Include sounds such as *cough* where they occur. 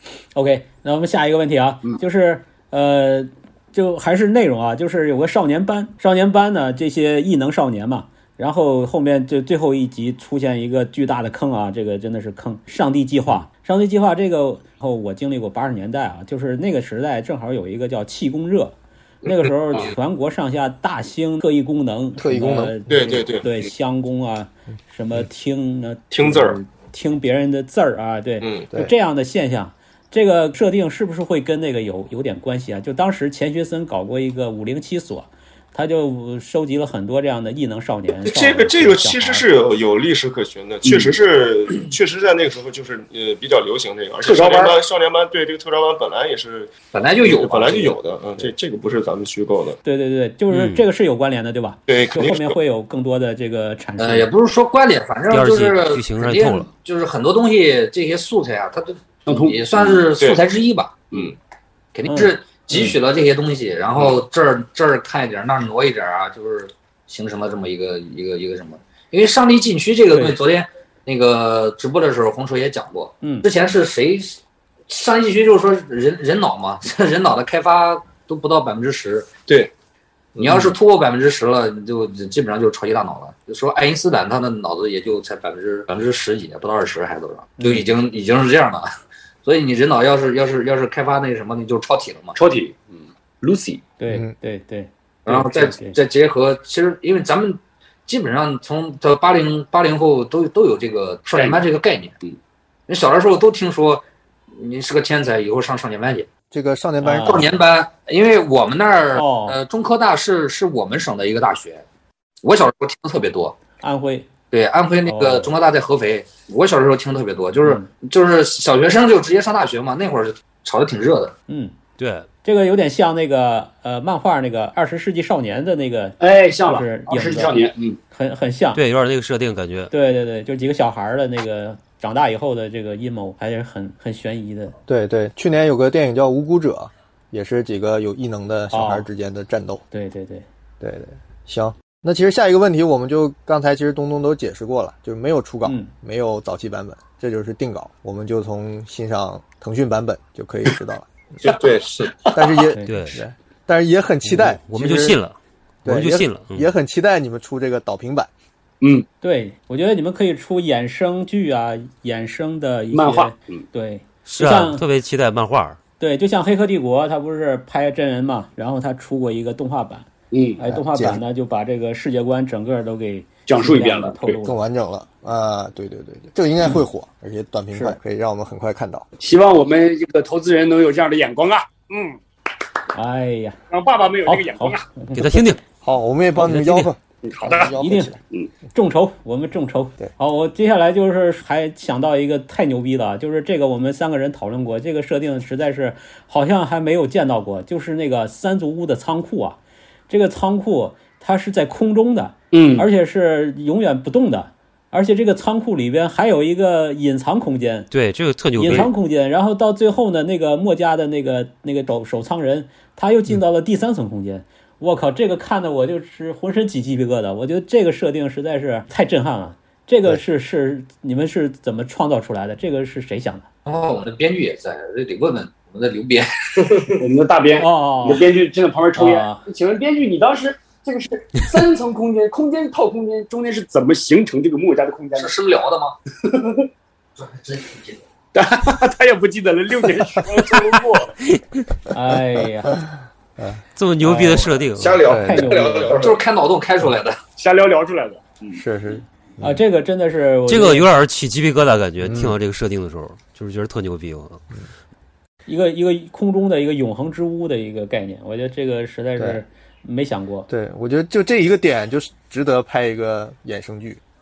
OK，那我们下一个问题啊，嗯就是呃，就还是内容啊，就是有个少年班，少年班呢，这些异能少年嘛，然后后面就最后一集出现一个巨大的坑啊，这个真的是坑，上帝计划。上帝计划这个，然后我经历过八十年代啊，就是那个时代正好有一个叫气功热，那个时候全国上下大兴特异功能，特异功能什么对对对对相功啊，什么听啊听字儿，听别人的字儿啊，对，嗯，对就这样的现象，这个设定是不是会跟那个有有点关系啊？就当时钱学森搞过一个五零七所，他就收集了很多这样的异能少嗯年。这少个女这个小孩其实是有有历史可循的，确实是、确实在那个时候就是呃比较流行这个，而且特少招班年班少年班对这个特招班本来也是本来就有，本来就。有的，嗯，这这个不是咱们虚构的，对对对，就是嗯这个是有关联的，对吧？对，就肯定后是面会有更多的这个阐述。呃，也不是说关联，反正第二就季是剧情肯上透定了就是很多东西，这些素材啊，它都相通。也算是素材之一吧。嗯对，肯定是汲取了这些东西，然后这儿这儿看一点，那儿挪一点啊，就是形成了这么一个一个一个什么。因为上帝禁区这个东西，对昨天那个直播的时候，红叔也讲过，嗯之前是谁上帝禁区就是说人人脑嘛， *laughs* 人脑的开发都不到百分之十，对。你要是突破百分之十了，你就基本上就是超级大脑了。就说爱因斯坦他的脑子也就才百分之百分之十几，不到二十还是多少，就已经已经是这样了。所以你人脑要是要是要是开发那什么，你就是超体了嘛。超体，嗯，Lucy，对嗯对对，然后再对对再结合，其实因为咱们基本上从到八零八零后都都有这个少年班这个概念。嗯，你小的时候都听说你是个天才，以后上少年班去。这个少年班啊少年班，因为我们那儿、哦呃中科大是是我们省的一个大学，我小时候听的特别多。安徽对，安徽那哦嗯个中科大在合肥，我小时候听特别多，就是、就是小学生就直接上大学嘛，那会儿炒的挺热的。嗯，对，这个有点像那个呃漫画那个二十世纪少年的那个，哎，像了就是，二十影子少年，嗯，很很像。对，有点那个设定感觉。对对对，就几个小孩儿的那个长大以后的这个阴谋，还是很很悬疑的。对对，去年有个电影叫《无辜者》，也是几个有异能的小孩哦之间的战斗。对对对，对对，行。那其实下一个问题，我们就刚才其实东东都解释过了，就是没有初稿，嗯没有早期版本，这就是定稿，我们就从欣赏腾讯版本就可以知 *laughs* 道了。就对是但是也对，嗯对，但是也很期待，我们就其实信，了，我对们就信了。也，嗯也很期待你们出这个导评版。对，我觉得你们可以出衍生剧啊，衍生的一些漫画，嗯，对是啊，像特别期待漫画。对，就像《黑客帝国》，它不是拍真人嘛，然后它出过一个动画版，嗯，哎，动画版呢就把这个世界观整个都给讲述一遍了。透对，嗯露更完整了啊！对对对对，这个应该会火，而且短平快，可以让我们很快看到。希望我们这个投资人能有这样的眼光啊。嗯，哎呀，让爸爸没有好这个哦眼光啊。好，给他听听。好，我们也帮你们吆喝，嗯好的，吆喝一定起来众筹，我们众筹。对，好，我接下来就是还想到一个太牛逼了啊，就是这个我们三个人讨论过，这个设定实在是好像还没有见到过，就是那个三足屋的仓库啊，这个仓库它是在空中的，嗯，而且是永远不动的，而且这个仓库里边还有一个隐藏空间，对，这个特牛逼隐。藏空间，然后到最后呢，那个墨家的那个那个守守仓人，他又进到了第三层空间。我靠，这个看的我就是浑身起鸡皮疙瘩。我觉得这个设定实在是太震撼了。这个是是你们是怎么创造出来的？这个是谁想的？然后我们的编剧也在，这得问问我们的 *laughs* 刘编。我们的大编，我哦 *laughs* 们的编剧正在旁边抽烟啊。请问编剧，你当时这个是三层空间， *laughs* 空间套空间，中间是怎么形成这个墨家的空间是的？是聊的吗？这还真是这个 *laughs* 他也不记得了，六年时光匆匆过。哎呀，这么牛逼的设定，啊瞎聊，太牛逼了就是开脑洞开出来的。瞎聊聊出来的。是是，啊！这个真的是我这个有点起鸡皮疙瘩，感觉嗯听到这个设定的时候，就是觉得特牛逼。我一个一个空中的一个永恒之屋的一个概念，我觉得这个实在对是没想过。对我觉得就这一个点就是值得拍一个衍生剧，